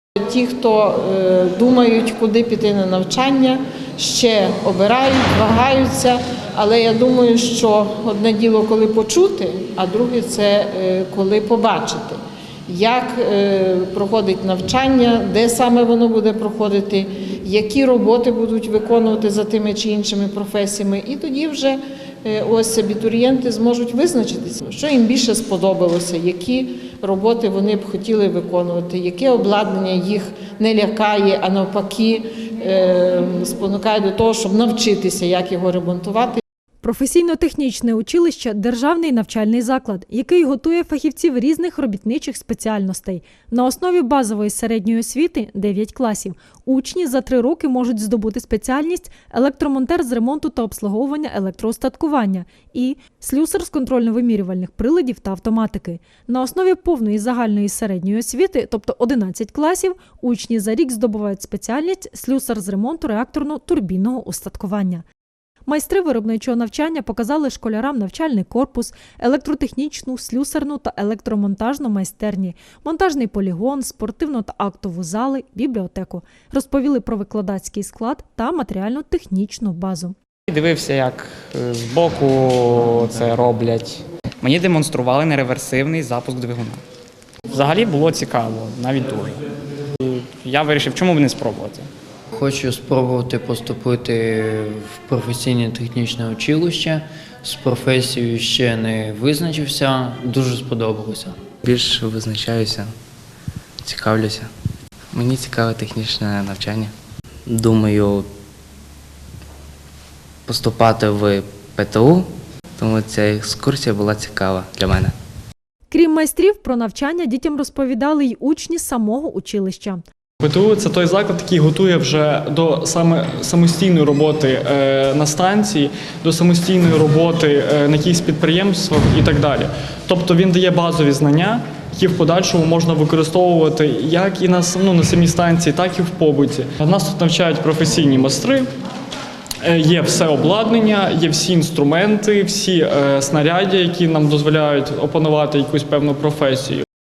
Ті, хто е, думають, куди піти на навчання, ще обирають, вагаються. Але я думаю, що одне діло, коли почути, а друге це е, коли побачити, як е, проходить навчання, де саме воно буде проходити, які роботи будуть виконувати за тими чи іншими професіями. І тоді вже ось абітурієнти зможуть визначитися, що їм більше сподобалося, які роботи вони б хотіли виконувати, яке обладнання їх не лякає, а навпаки е, спонукає до того, щоб навчитися, як його ремонтувати. Професійно-технічне училище державний навчальний заклад, який готує фахівців різних робітничих спеціальностей. На основі базової середньої освіти 9 класів. Учні за три роки можуть здобути спеціальність електромонтер з ремонту та обслуговування електроостаткування і слюсар з контрольно-вимірювальних приладів та автоматики. На основі повної загальної середньої освіти, тобто 11 класів, учні за рік здобувають спеціальність слюсар з ремонту реакторно-турбінного устаткування. Майстри виробничого навчання показали школярам навчальний корпус, електротехнічну, слюсарну та електромонтажну майстерні, монтажний полігон, спортивну та актову зали, бібліотеку. Розповіли про викладацький склад та матеріально-технічну базу. Дивився, як е, збоку це роблять. Мені демонстрували нереверсивний запуск двигуна. Взагалі було цікаво, навіть дуже. Я вирішив, чому б не спробувати. Хочу спробувати поступити в професійне технічне училище. З професією ще не визначився, дуже сподобалося. Більш визначаюся, цікавлюся. Мені цікаве технічне навчання. Думаю поступати в ПТУ, тому ця екскурсія була цікава для мене. Крім майстрів, про навчання дітям розповідали й учні самого училища. ПТУ це той заклад, який готує вже до саме самостійної роботи е, на станції, до самостійної роботи е, на якихось підприємствах і так далі. Тобто він дає базові знання, які в подальшому можна використовувати як і на, ну, на самій станції, так і в побуті. Нас тут навчають професійні майстри. Е, Є все обладнання, є всі інструменти, всі снаряді, які нам дозволяють опанувати якусь певну професію.